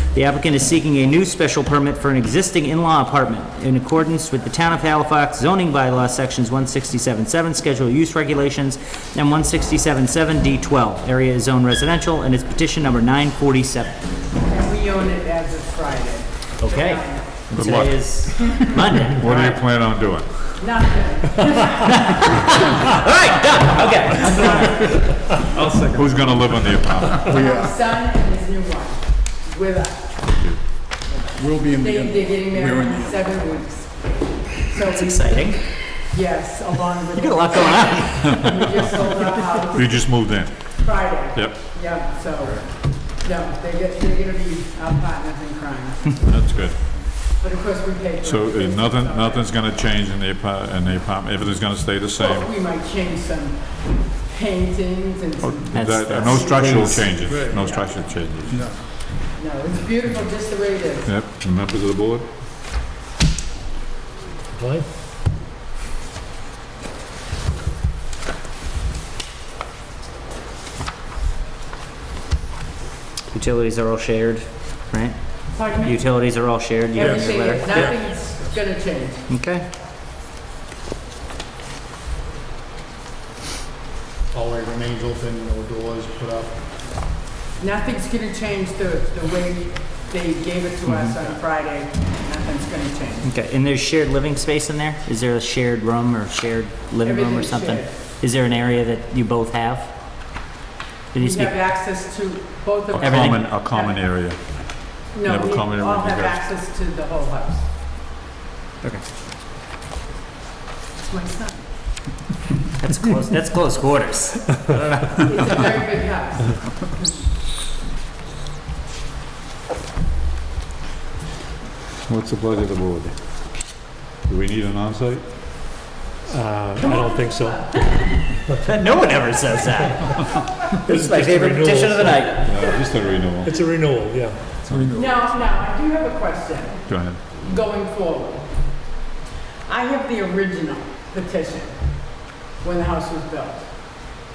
The applicant is seeking a new special permit for an existing in-law apartment in accordance with the Town of Halifax zoning bylaw sections 167.7 Schedule of Use Regulations and 167.7 D12. Area is zone residential and it's petition number 947. And we own it as of Friday. Okay. Good Today luck. is Monday. What do you plan on doing? Nothing. All right, done. Okay. Who's gonna live in the apartment? My son and his new wife with us. We'll be in They, the, they're getting we're married in in seven weeks. That's exciting. Yes, along with. You Got a lot going on. We just sold our house You just moved in? Friday. Yep, Yeah, so, no, they get, they're gonna be our partners in crime. that's good. But of course, we pay. for So uh, it. nothing, So nothing's gonna change in the apa- in the apartment, everything's gonna stay the same? We might change some paintings and some, That- uh, No structural changes, no structural changes. no, it's beautiful just the way it is. Yep, and members of the board? Utilities are all shared, right? Pardon me? Utilities are all shared. You got your Everything, letter. is- nothing's gonna change. Okay. hallway remains open, no doors put up. Nothing's gonna change the, the way they gave it to us on Friday. Nothing's gonna change. Okay. And there's shared living space in there? Is there a shared room or shared living room or Everything's something? shared. Is there an area that you both have? Did We you speak? have access to both A of us. Everything. common, a common area. No, have a we all common room, you have guys. access to the whole house. Okay. It's my son. That's close. That's close quarters. It's a very big house. What's the pleasure of the board? Do we need an onsite? Uh, I don't think so. no one ever says that. This is my Just favorite renewals. petition of the night. Uh, Just a renewal. It's a renewal, yeah. No, no, I do have a question Go ahead. going forward. I have the original petition when the house was built.